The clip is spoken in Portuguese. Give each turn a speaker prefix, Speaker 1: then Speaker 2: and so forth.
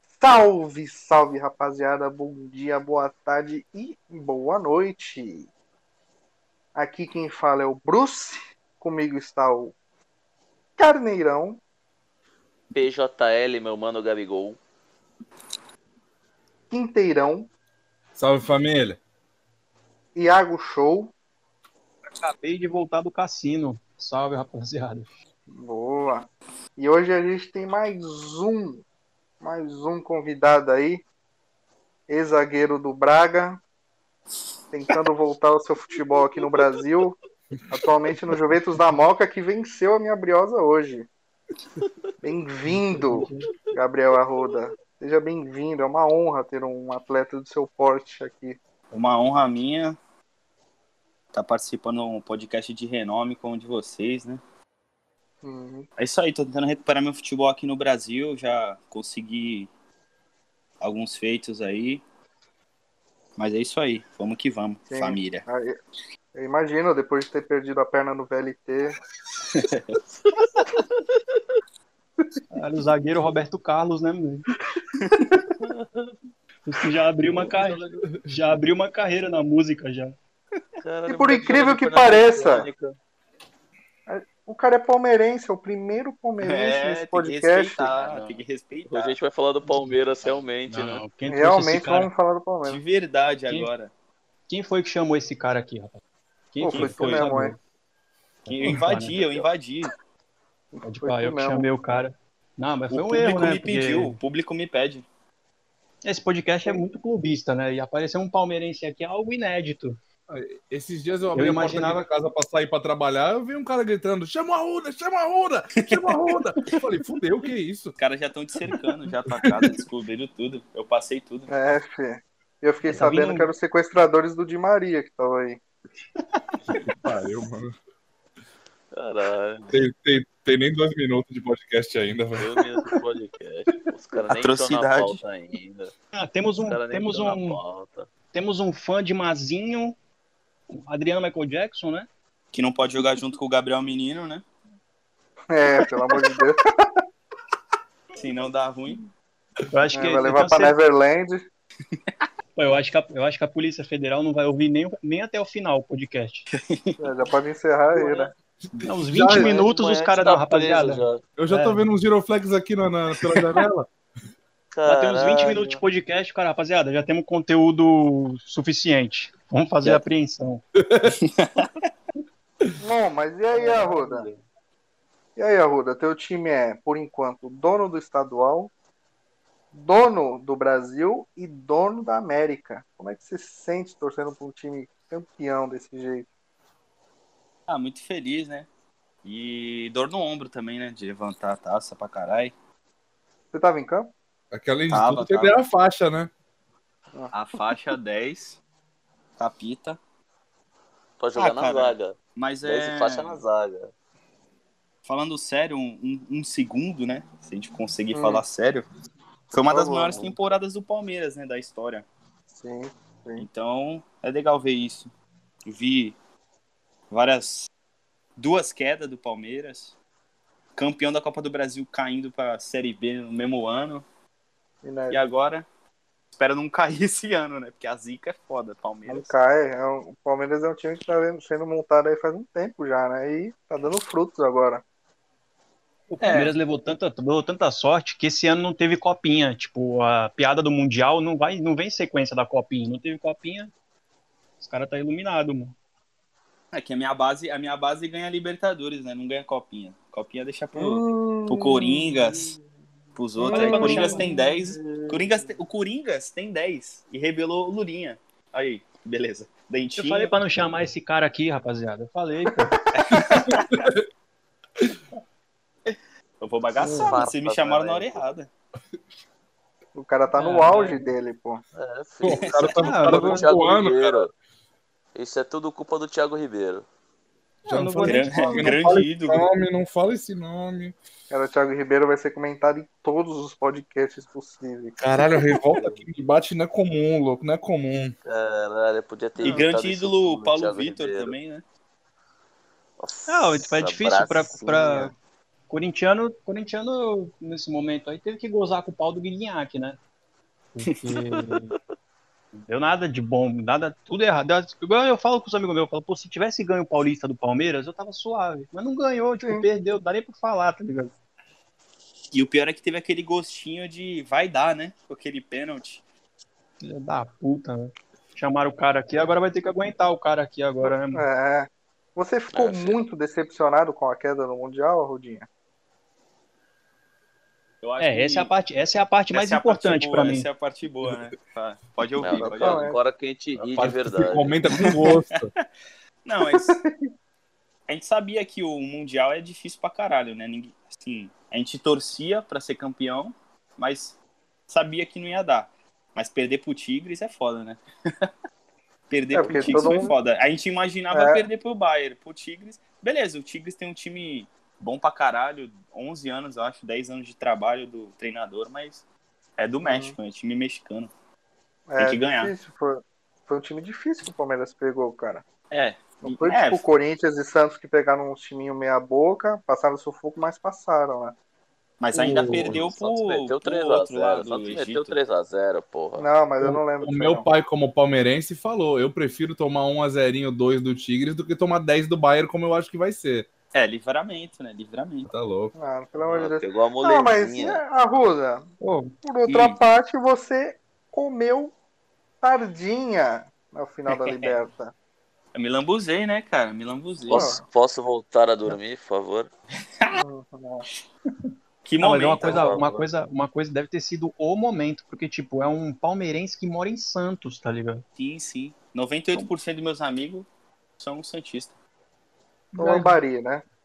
Speaker 1: Salve, salve rapaziada, bom dia, boa tarde e boa noite. Aqui quem fala é o Bruce, comigo está o Carneirão
Speaker 2: PJL, meu mano Gabigol.
Speaker 1: Quinteirão,
Speaker 3: Salve família.
Speaker 1: Iago Show.
Speaker 4: Acabei de voltar do cassino. Salve, rapaziada.
Speaker 1: Boa. E hoje a gente tem mais um, mais um convidado aí, ex-zagueiro do Braga, tentando voltar ao seu futebol aqui no Brasil, atualmente no Juventus da Moca, que venceu a minha briosa hoje. Bem-vindo, Gabriel Arruda. Seja bem-vindo, é uma honra ter um atleta do seu porte aqui.
Speaker 5: Uma honra minha estar participando de um podcast de renome como o de vocês, né?
Speaker 1: Uhum.
Speaker 5: É isso aí, tô tentando recuperar meu futebol aqui no Brasil, já consegui alguns feitos aí. Mas é isso aí, vamos que vamos,
Speaker 1: Sim.
Speaker 5: família.
Speaker 1: Ah, eu- Eu imagino, depois de ter perdido a perna no VLT,
Speaker 4: Era o zagueiro Roberto Carlos, né, meu? Você já abriu uma carreira. Já abriu uma carreira na música já.
Speaker 2: Caralho,
Speaker 1: E por
Speaker 2: moleque
Speaker 1: incrível
Speaker 2: jogando
Speaker 1: que
Speaker 2: na Liga
Speaker 1: pareça,
Speaker 2: Eletrônica.
Speaker 1: O cara é palmeirense, é o primeiro palmeirense
Speaker 5: É,
Speaker 1: nesse podcast.
Speaker 4: né?
Speaker 2: não.
Speaker 5: tem
Speaker 2: Hoje
Speaker 5: que
Speaker 2: a
Speaker 5: respeitar.
Speaker 2: gente vai falar do Palmeiras realmente, né?
Speaker 4: Não, quem, trouxe esse
Speaker 1: Realmente um
Speaker 4: cara?
Speaker 1: vamos falar do
Speaker 5: De
Speaker 1: Palmeiras.
Speaker 5: verdade
Speaker 4: Quem-
Speaker 5: agora.
Speaker 4: quem foi que chamou esse cara aqui, rapaz? Quem,
Speaker 1: Pô,
Speaker 4: quem
Speaker 1: foi tu mesmo,
Speaker 4: sabe?
Speaker 1: hein?
Speaker 4: um
Speaker 5: Eu invadi,
Speaker 4: né?
Speaker 5: eu invadi.
Speaker 4: Pode
Speaker 1: Foi
Speaker 4: pá,
Speaker 1: tu
Speaker 4: eu que
Speaker 1: mesmo.
Speaker 4: chamei o cara. Não, mas
Speaker 5: O
Speaker 4: foi um
Speaker 5: público
Speaker 4: erro, né?
Speaker 5: me
Speaker 4: Porque
Speaker 5: pediu, o público me pede.
Speaker 4: Esse podcast é muito clubista, né? E aparecer um palmeirense aqui é algo inédito.
Speaker 3: Esses dias eu abri
Speaker 4: Eu
Speaker 3: a porta da
Speaker 4: imaginava-
Speaker 3: minha casa pra sair pra trabalhar, eu vi um cara gritando, chama a Ruda, chama a Ruda, chama a Ruda. Eu falei, fudeu, que isso?
Speaker 5: Os caras já estão te cercando, já pra casa, descobriram tudo. Eu passei tudo.
Speaker 1: É, fi. Eu fiquei
Speaker 4: Tá
Speaker 1: sabendo
Speaker 4: vindo-
Speaker 1: que eram os sequestradores do Di Maria que estavam aí.
Speaker 3: Pariu, mano.
Speaker 2: Caralho,
Speaker 3: Tem, tem- tem nem dois minutos de podcast ainda, velho.
Speaker 2: eu mesmo do podcast. Os caras nem estão na
Speaker 5: Atrocidade.
Speaker 2: pauta ainda. Os
Speaker 4: Ah, temos um,
Speaker 2: caras nem
Speaker 4: temos
Speaker 2: tão na
Speaker 4: um,
Speaker 2: pauta.
Speaker 4: temos um fã de Mazinho, Adriano Michael Jackson, né?
Speaker 5: Que não pode jogar junto com o Gabriel Menino, né?
Speaker 1: É, pelo amor de Deus.
Speaker 5: Se não dá ruim.
Speaker 4: Eu acho que
Speaker 1: É, vai levar
Speaker 4: então,
Speaker 1: pra
Speaker 4: você-
Speaker 1: Neverland.
Speaker 4: Pô, eu acho que a, eu acho que a Polícia Federal não vai ouvir nem, nem até o final o podcast.
Speaker 1: É, já pode encerrar aí, né?
Speaker 4: Não, uns
Speaker 3: Já
Speaker 4: 20
Speaker 3: é.
Speaker 4: minutos
Speaker 2: Amanhã
Speaker 4: os caras
Speaker 2: tá
Speaker 4: da
Speaker 2: preso
Speaker 4: rapaziada.
Speaker 2: já.
Speaker 3: Eu já tô
Speaker 4: É.
Speaker 3: vendo uns giroflex aqui na, na, pela janela.
Speaker 4: Já tem uns 20
Speaker 2: Caralho.
Speaker 4: minutos de podcast, cara, rapaziada, já temos conteúdo suficiente. Vamos fazer a apreensão.
Speaker 1: Bom, mas e aí, Arruda? E aí, Arruda? Teu time é, por enquanto, dono do estadual, dono do Brasil e dono da América. Como é que você se sente torcendo pra um time campeão desse jeito?
Speaker 5: Ah, muito feliz, né? E dor no ombro também, né? De levantar a taça pra caralho.
Speaker 1: Você tava em campo?
Speaker 3: Aqui, além de
Speaker 5: Tava,
Speaker 3: tudo,
Speaker 5: tava.
Speaker 3: tem a faixa, né?
Speaker 5: A faixa 10, capita.
Speaker 2: Pra jogar
Speaker 5: Ah,
Speaker 2: na
Speaker 5: cara.
Speaker 2: zaga.
Speaker 5: Mas
Speaker 2: 10
Speaker 5: é.
Speaker 2: e faixa na zaga.
Speaker 5: Falando sério, um, um- um segundo, né? Se a gente conseguir
Speaker 1: Hum.
Speaker 5: falar sério. Foi uma
Speaker 1: Por
Speaker 5: das
Speaker 1: favor.
Speaker 5: maiores temporadas do Palmeiras, né? Da história.
Speaker 1: Sim.
Speaker 5: Então, é legal ver isso. Vi várias. Duas quedas do Palmeiras. Campeão da Copa do Brasil caindo pra Série B no mesmo ano. E
Speaker 1: Inédito.
Speaker 5: agora, espero não cair esse ano, né? Porque a zica é foda,
Speaker 1: Não
Speaker 5: Palmeiras.
Speaker 1: cai. é um- o Palmeiras é um time que tá vendo- sendo montado aí faz um tempo já, né? E tá dando frutos agora.
Speaker 4: O Palmeiras levou, tanta, levou tanta sorte que esse ano não teve copinha. Tipo, a piada do Mundial não, vai, não vem sequência da copinha. Não teve copinha, os caras tá iluminado, mano.
Speaker 5: É que a minha base, a minha base ganha Libertadores, né? Não ganha Copinha. Copinha deixa pro,
Speaker 1: Hum,
Speaker 5: pro Coringas, pros outros.
Speaker 4: Olha
Speaker 5: Aí,
Speaker 4: pra
Speaker 5: Coringas
Speaker 4: chamar.
Speaker 5: tem 10. Coringas tem- o Coringas tem 10 e revelou o Lurinha. Aí, beleza.
Speaker 4: Eu
Speaker 5: Dentinho.
Speaker 4: falei pra não chamar esse cara aqui, rapaziada. Eu falei, pô.
Speaker 5: Eu vou bagaçar,
Speaker 2: Farpa,
Speaker 5: vocês me chamaram na hora
Speaker 2: caralho.
Speaker 5: errada.
Speaker 1: O cara tá no
Speaker 4: Ah,
Speaker 1: auge dele, pô.
Speaker 2: É, filho.
Speaker 3: Pô, o cara tá, o
Speaker 4: Ah,
Speaker 3: cara
Speaker 4: eu
Speaker 3: tá
Speaker 4: vou-
Speaker 3: voando, cara.
Speaker 2: Isso é tudo culpa do Thiago Ribeiro.
Speaker 4: Eu
Speaker 3: Já não,
Speaker 4: não vou
Speaker 3: fala
Speaker 4: nem
Speaker 3: esse
Speaker 5: Grande,
Speaker 3: nome, não fala
Speaker 5: grande
Speaker 3: esse
Speaker 5: ídolo.
Speaker 3: nome, não fala esse nome.
Speaker 1: Cara, o Thiago Ribeiro vai ser comentado em todos os podcasts possíveis.
Speaker 3: Caralho, a revolta aqui me bate não é comum, louco, não é comum.
Speaker 2: Caralho, podia ter
Speaker 5: E
Speaker 2: evitado
Speaker 6: tá
Speaker 5: grande
Speaker 2: isso
Speaker 5: ídolo
Speaker 2: tudo,
Speaker 5: Paulo
Speaker 2: Thiago
Speaker 5: Vitor
Speaker 2: Ribeiro.
Speaker 5: também, né?
Speaker 2: Nossa,
Speaker 4: Não, é tipo, difícil pra,
Speaker 2: bracinha.
Speaker 4: pra Corintiano, corintiano, nesse momento aí, teve que gozar com o pau do Guignac, né? Porque deu nada de bom, nada, tudo errado. Igual eu falo com os amigos meus, eu falo, pô, se tivesse ganho o Paulista do Palmeiras, eu tava suave. Mas não ganhou, tipo,
Speaker 1: Sim.
Speaker 4: perdeu, dá nem pra falar, tá ligado?
Speaker 5: E o pior é que teve aquele gostinho de vai dar, né? Com aquele pênalti.
Speaker 4: Filha da puta, né? Chamaram o cara aqui, agora vai ter que aguentar o cara aqui agora, né, mano?
Speaker 1: É. Você ficou
Speaker 2: É, filho.
Speaker 1: muito decepcionado com a queda no Mundial, Rudinha?
Speaker 5: Eu acho
Speaker 4: É,
Speaker 5: que-
Speaker 4: essa é a parte, essa é a parte mais
Speaker 5: essa é a parte
Speaker 4: importante
Speaker 5: boa,
Speaker 4: pra mim.
Speaker 5: Essa é a parte boa, né? Tá, Pode
Speaker 2: Não,
Speaker 5: ouvir,
Speaker 2: não,
Speaker 5: pode
Speaker 2: não,
Speaker 5: ouvir.
Speaker 2: agora que a gente ri de
Speaker 3: Rapaz, você
Speaker 2: verdade.
Speaker 3: Comenta com gosto.
Speaker 5: Não, mas a gente sabia que o Mundial é difícil pra caralho, né? Ninguém- Assim, a gente torcia pra ser campeão, mas sabia que não ia dar. Mas perder pro Tigres é foda, né? perder
Speaker 1: É,
Speaker 5: pro
Speaker 1: porque
Speaker 5: Tigres
Speaker 1: todo
Speaker 5: foi
Speaker 1: mundo-
Speaker 5: foda. A gente imaginava
Speaker 1: É.
Speaker 5: perder pro Bayern, pro Tigres. Beleza, o Tigres tem um time bom pra caralho, 11 anos, eu acho, 10 anos de trabalho do treinador, mas é
Speaker 1: Uhum.
Speaker 5: do México, é time mexicano.
Speaker 1: É,
Speaker 5: que ganhar.
Speaker 1: Difícil, foi, foi um time difícil que o Palmeiras pegou, cara.
Speaker 5: É.
Speaker 1: Não foi
Speaker 5: é,
Speaker 1: tipo Corinthians e Santos que pegaram uns timinho meia boca, passaram sufoco, mas passaram, né?
Speaker 5: mas ainda
Speaker 3: o-
Speaker 5: perdeu pro,
Speaker 2: Santos meteu
Speaker 5: pro
Speaker 2: 3 a
Speaker 5: outro
Speaker 2: 0,
Speaker 5: lado do
Speaker 2: Santos meteu
Speaker 5: Egito.
Speaker 2: 3 a 0, porra.
Speaker 1: Não, mas eu não lembro.
Speaker 3: O
Speaker 1: disso,
Speaker 3: meu
Speaker 1: não.
Speaker 3: pai, como palmeirense, falou: eu prefiro tomar um a zerinho, dois do Tigres, do que tomar 10 do Bayern, como eu acho que vai ser.
Speaker 5: É, livramento, né? Livramento.
Speaker 3: Tá louco.
Speaker 1: Ah, pelo amor de Deus.
Speaker 2: Pegou a
Speaker 1: Não, mas
Speaker 2: molezinha.
Speaker 1: é, Arruda,
Speaker 4: Pô,
Speaker 1: por outra
Speaker 5: Hum.
Speaker 1: parte, você comeu sardinha no final da Liberta.
Speaker 5: Eu me lambuzei, né, cara? Me
Speaker 1: é,
Speaker 5: lambuzei.
Speaker 2: Posso, posso voltar a dormir, por favor?
Speaker 1: Uhum.
Speaker 5: Que
Speaker 4: Não, mas
Speaker 5: momento. né?
Speaker 4: é uma coisa,
Speaker 2: Paulo.
Speaker 4: uma coisa, uma coisa deve ter sido o momento, porque tipo, é um palmeirense que mora em Santos, tá ligado?
Speaker 5: Sim, sim. 98% dos meus amigos são santistas.
Speaker 1: No Lambari, né?